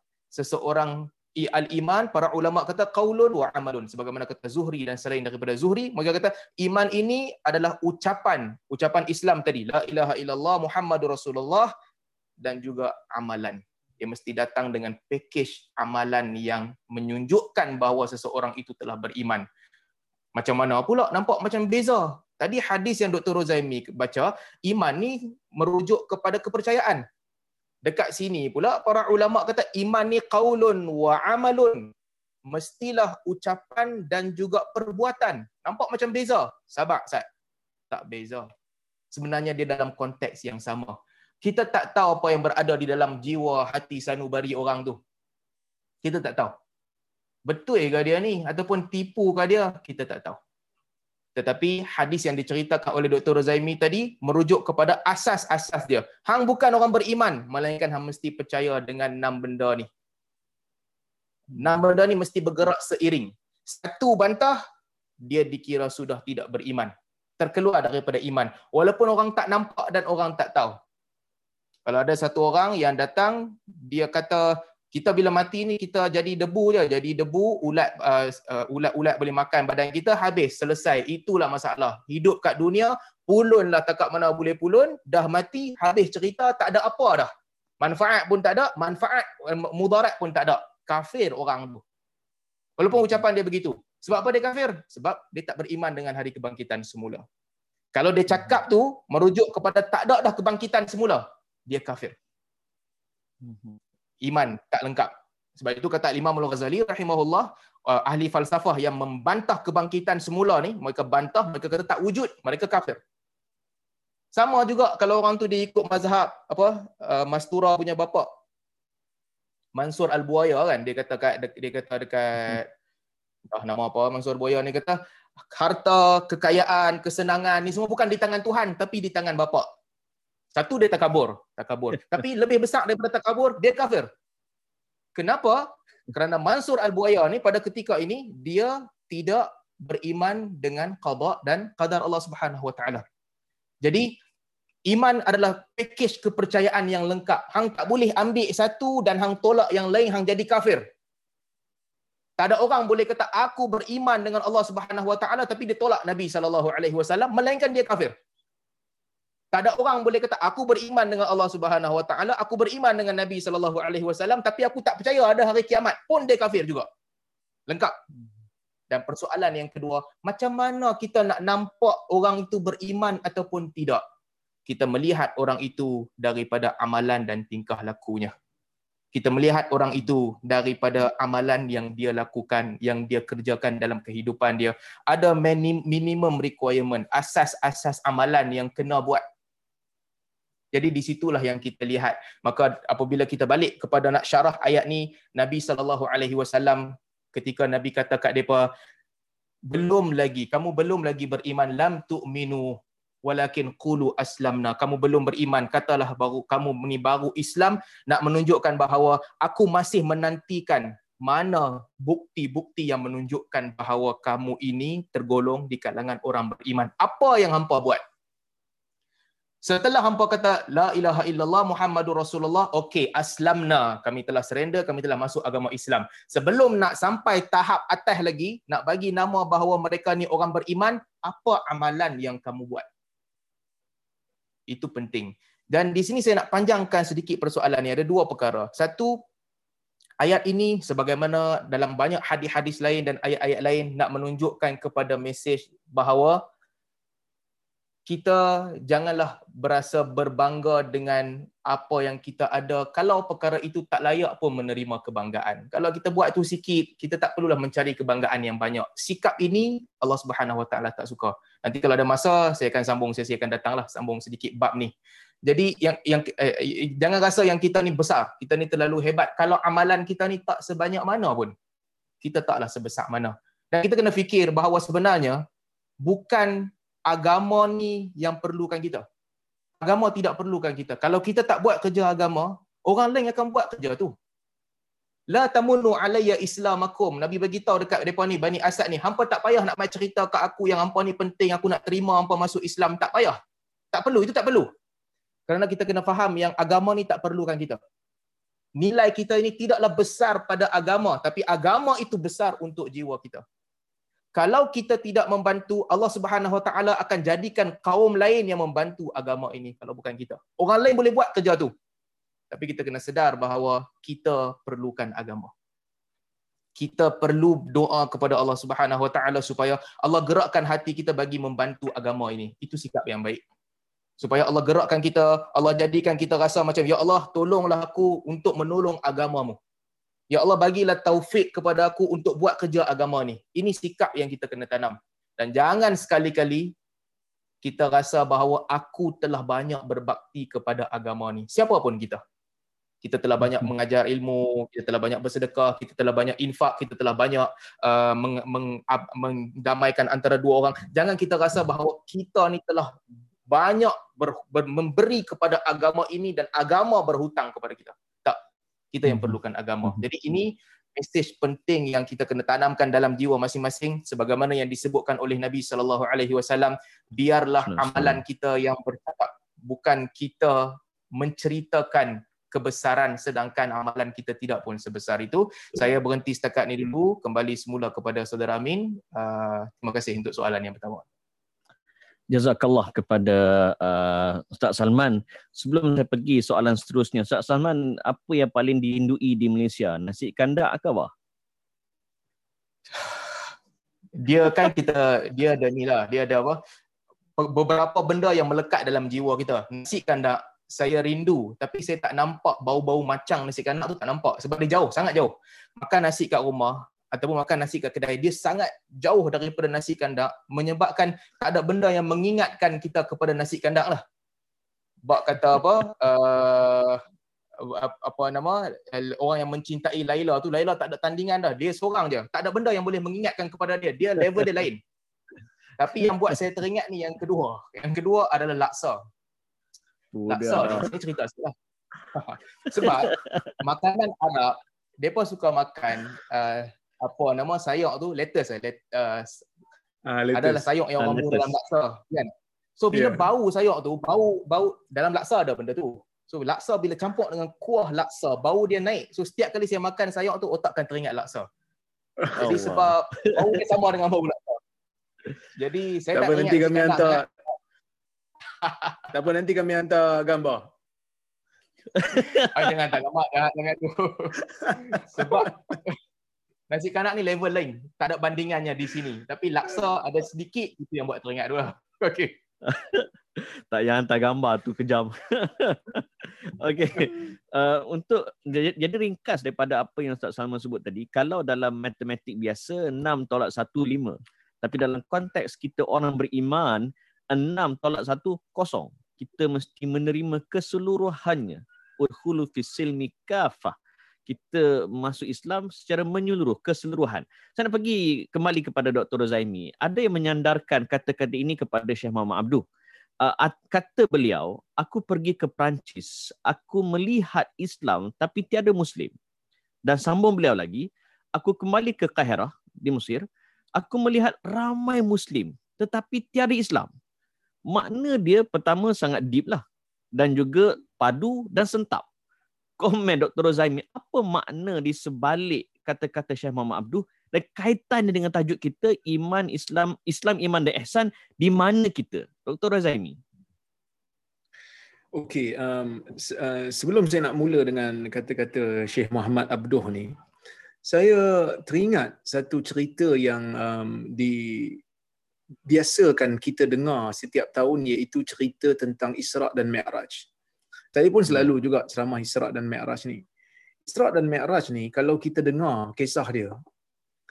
seseorang al-iman para ulama kata qaulun wa amalun sebagaimana kata Zuhri dan selain daripada Zuhri mereka kata iman ini adalah ucapan ucapan Islam tadi la ilaha illallah muhammadur rasulullah dan juga amalan. Dia mesti datang dengan package amalan yang menunjukkan bahawa seseorang itu telah beriman. Macam mana pula nampak macam beza. Tadi hadis yang Dr. Rozaimi baca, iman ni merujuk kepada kepercayaan. Dekat sini pula para ulama kata iman ni qaulun wa amalun. Mestilah ucapan dan juga perbuatan. Nampak macam beza. Sabar, Ustaz. Tak beza. Sebenarnya dia dalam konteks yang sama kita tak tahu apa yang berada di dalam jiwa hati sanubari orang tu. Kita tak tahu. Betul ke dia ni ataupun tipu ke dia? Kita tak tahu. Tetapi hadis yang diceritakan oleh Dr. Rozaimi tadi merujuk kepada asas-asas dia. Hang bukan orang beriman, melainkan hang mesti percaya dengan enam benda ni. Enam benda ni mesti bergerak seiring. Satu bantah, dia dikira sudah tidak beriman. terkeluar daripada iman walaupun orang tak nampak dan orang tak tahu kalau ada satu orang yang datang dia kata kita bila mati ni kita jadi debu je. Jadi debu ulat uh, uh, ulat-ulat boleh makan. Badan kita habis selesai. Itulah masalah. Hidup kat dunia pulun lah takak mana boleh pulun. Dah mati habis cerita tak ada apa dah. Manfaat pun tak ada manfaat eh, mudarat pun tak ada. Kafir orang tu. Walaupun ucapan dia begitu. Sebab apa dia kafir? Sebab dia tak beriman dengan hari kebangkitan semula. Kalau dia cakap tu merujuk kepada tak ada dah kebangkitan semula dia kafir mhm iman tak lengkap. Sebab itu kata Imam Al-Ghazali rahimahullah uh, ahli falsafah yang membantah kebangkitan semula ni, mereka bantah, mereka kata tak wujud, mereka kafir. Sama juga kalau orang tu dia ikut mazhab apa uh, Mastura punya bapa Mansur Al-Buaya kan dia kata kat dia kata dekat hmm. ah nama apa Mansur Al-Buaya ni kata harta, kekayaan, kesenangan ni semua bukan di tangan Tuhan tapi di tangan bapa. Satu dia takabur, takabur. Tapi lebih besar daripada takabur, dia kafir. Kenapa? Kerana Mansur Al-Buaya ni pada ketika ini dia tidak beriman dengan qada dan qadar Allah Subhanahu Wa Taala. Jadi iman adalah pakej kepercayaan yang lengkap. Hang tak boleh ambil satu dan hang tolak yang lain hang jadi kafir. Tak ada orang boleh kata aku beriman dengan Allah Subhanahu Wa Taala tapi dia tolak Nabi sallallahu alaihi wasallam melainkan dia kafir. Tak ada orang boleh kata aku beriman dengan Allah Subhanahu Wa Taala, aku beriman dengan Nabi sallallahu alaihi wasallam tapi aku tak percaya ada hari kiamat. Pun dia kafir juga. Lengkap. Dan persoalan yang kedua, macam mana kita nak nampak orang itu beriman ataupun tidak? Kita melihat orang itu daripada amalan dan tingkah lakunya. Kita melihat orang itu daripada amalan yang dia lakukan, yang dia kerjakan dalam kehidupan dia. Ada minimum requirement, asas-asas amalan yang kena buat jadi di situlah yang kita lihat. Maka apabila kita balik kepada nak syarah ayat ni, Nabi sallallahu alaihi wasallam ketika Nabi kata kat depa belum lagi kamu belum lagi beriman lam tu'minu walakin qulu aslamna. Kamu belum beriman katalah baru kamu ni baru Islam nak menunjukkan bahawa aku masih menantikan mana bukti-bukti yang menunjukkan bahawa kamu ini tergolong di kalangan orang beriman. Apa yang hampa buat Setelah hampa kata la ilaha illallah Muhammadur Rasulullah, okey, aslamna. Kami telah surrender, kami telah masuk agama Islam. Sebelum nak sampai tahap atas lagi, nak bagi nama bahawa mereka ni orang beriman, apa amalan yang kamu buat? Itu penting. Dan di sini saya nak panjangkan sedikit persoalan ni. Ada dua perkara. Satu, ayat ini sebagaimana dalam banyak hadis-hadis lain dan ayat-ayat lain nak menunjukkan kepada mesej bahawa kita janganlah berasa berbangga dengan apa yang kita ada kalau perkara itu tak layak pun menerima kebanggaan. Kalau kita buat tu sikit, kita tak perlulah mencari kebanggaan yang banyak. Sikap ini Allah Subhanahu Wa Taala tak suka. Nanti kalau ada masa saya akan sambung sesi akan datanglah sambung sedikit bab ni. Jadi yang yang eh, eh, jangan rasa yang kita ni besar, kita ni terlalu hebat kalau amalan kita ni tak sebanyak mana pun. Kita taklah sebesar mana. Dan kita kena fikir bahawa sebenarnya bukan agama ni yang perlukan kita. Agama tidak perlukan kita. Kalau kita tak buat kerja agama, orang lain akan buat kerja tu. La tamunu alayya islamakum. Nabi bagi tahu dekat depa ni Bani Asad ni, hampa tak payah nak mai cerita kat aku yang hampa ni penting aku nak terima hampa masuk Islam, tak payah. Tak perlu, itu tak perlu. Kerana kita kena faham yang agama ni tak perlukan kita. Nilai kita ini tidaklah besar pada agama, tapi agama itu besar untuk jiwa kita kalau kita tidak membantu Allah Subhanahu Wa Taala akan jadikan kaum lain yang membantu agama ini kalau bukan kita. Orang lain boleh buat kerja tu. Tapi kita kena sedar bahawa kita perlukan agama. Kita perlu doa kepada Allah Subhanahu Wa Taala supaya Allah gerakkan hati kita bagi membantu agama ini. Itu sikap yang baik. Supaya Allah gerakkan kita, Allah jadikan kita rasa macam ya Allah tolonglah aku untuk menolong agamamu. Ya Allah bagilah taufik kepada aku untuk buat kerja agama ni. Ini sikap yang kita kena tanam. Dan jangan sekali-kali kita rasa bahawa aku telah banyak berbakti kepada agama ni. Siapa pun kita. Kita telah banyak mengajar ilmu, kita telah banyak bersedekah, kita telah banyak infak, kita telah banyak uh, meng, meng, uh, mendamaikan antara dua orang. Jangan kita rasa bahawa kita ni telah banyak ber, ber, memberi kepada agama ini dan agama berhutang kepada kita kita yang hmm. perlukan agama. Hmm. Jadi ini mesej penting yang kita kena tanamkan dalam jiwa masing-masing sebagaimana yang disebutkan oleh Nabi sallallahu alaihi wasallam biarlah amalan kita yang bercakap bukan kita menceritakan kebesaran sedangkan amalan kita tidak pun sebesar itu. Saya berhenti setakat ini dulu, kembali semula kepada saudara Amin. Uh, terima kasih untuk soalan yang pertama. Jazakallah kepada uh, Ustaz Salman. Sebelum saya pergi soalan seterusnya, Ustaz Salman, apa yang paling diindui di Malaysia? Nasi kandak ke apa? Dia kan kita, dia ada ni lah, dia ada apa? Beberapa benda yang melekat dalam jiwa kita. Nasi kandak, saya rindu tapi saya tak nampak bau-bau macang nasi kandak tu tak nampak sebab dia jauh, sangat jauh. Makan nasi kat rumah, ataupun makan nasi kat kedai dia sangat jauh daripada nasi kandak menyebabkan tak ada benda yang mengingatkan kita kepada nasi kandak lah. Bak kata apa uh, apa nama orang yang mencintai Laila tu Laila tak ada tandingan dah. Dia seorang je. Tak ada benda yang boleh mengingatkan kepada dia. Dia level dia lain. Tapi yang buat saya teringat ni yang kedua. Yang kedua adalah laksa. Laksa ni cerita sikit sebab makanan Arab depa suka makan uh, apa nama sayur tu lettuce eh let, uh, uh, adalah sayur yang orang uh, dalam laksa kan? So bila yeah. bau sayur tu bau bau dalam laksa ada benda tu. So laksa bila campur dengan kuah laksa bau dia naik. So setiap kali saya makan sayur tu otak akan teringat laksa. Jadi oh, sebab wow. bau dia sama dengan bau laksa. Jadi saya tak, tak nanti kami hantar tak apa nanti kami hantar gambar. Ay, jangan tak gambar jangan, jangan tu. Sebab Nasi kanak ni level lain. Tak ada bandingannya di sini. Tapi laksa ada sedikit itu yang buat teringat tu lah. Okey. tak yang hantar gambar tu kejam. Okey. Uh, untuk jadi, ringkas daripada apa yang Ustaz Salman sebut tadi, kalau dalam matematik biasa 6 tolak 1 5. Tapi dalam konteks kita orang beriman 6 tolak 1 kosong. Kita mesti menerima keseluruhannya. Udkhulu fi silmi kafah kita masuk Islam secara menyeluruh, keseluruhan. Saya nak pergi kembali kepada Dr. Zaimi. Ada yang menyandarkan kata-kata ini kepada Syekh Muhammad Abduh. Uh, kata beliau, aku pergi ke Perancis, aku melihat Islam tapi tiada Muslim. Dan sambung beliau lagi, aku kembali ke Kahirah di Mesir, aku melihat ramai Muslim tetapi tiada Islam. Makna dia pertama sangat deep lah. Dan juga padu dan sentap komen Dr. Zaimi, apa makna di sebalik kata-kata Syekh Muhammad Abdul dan kaitannya dengan tajuk kita iman Islam Islam iman dan ihsan di mana kita Dr. Zaimi Okey, um, uh, sebelum saya nak mula dengan kata-kata Syekh Muhammad Abduh ni, saya teringat satu cerita yang um, di biasakan kita dengar setiap tahun iaitu cerita tentang Isra' dan Mi'raj. Saya pun selalu juga ceramah Isra' dan Mi'raj ni. Isra' dan Mi'raj ni, kalau kita dengar kisah dia,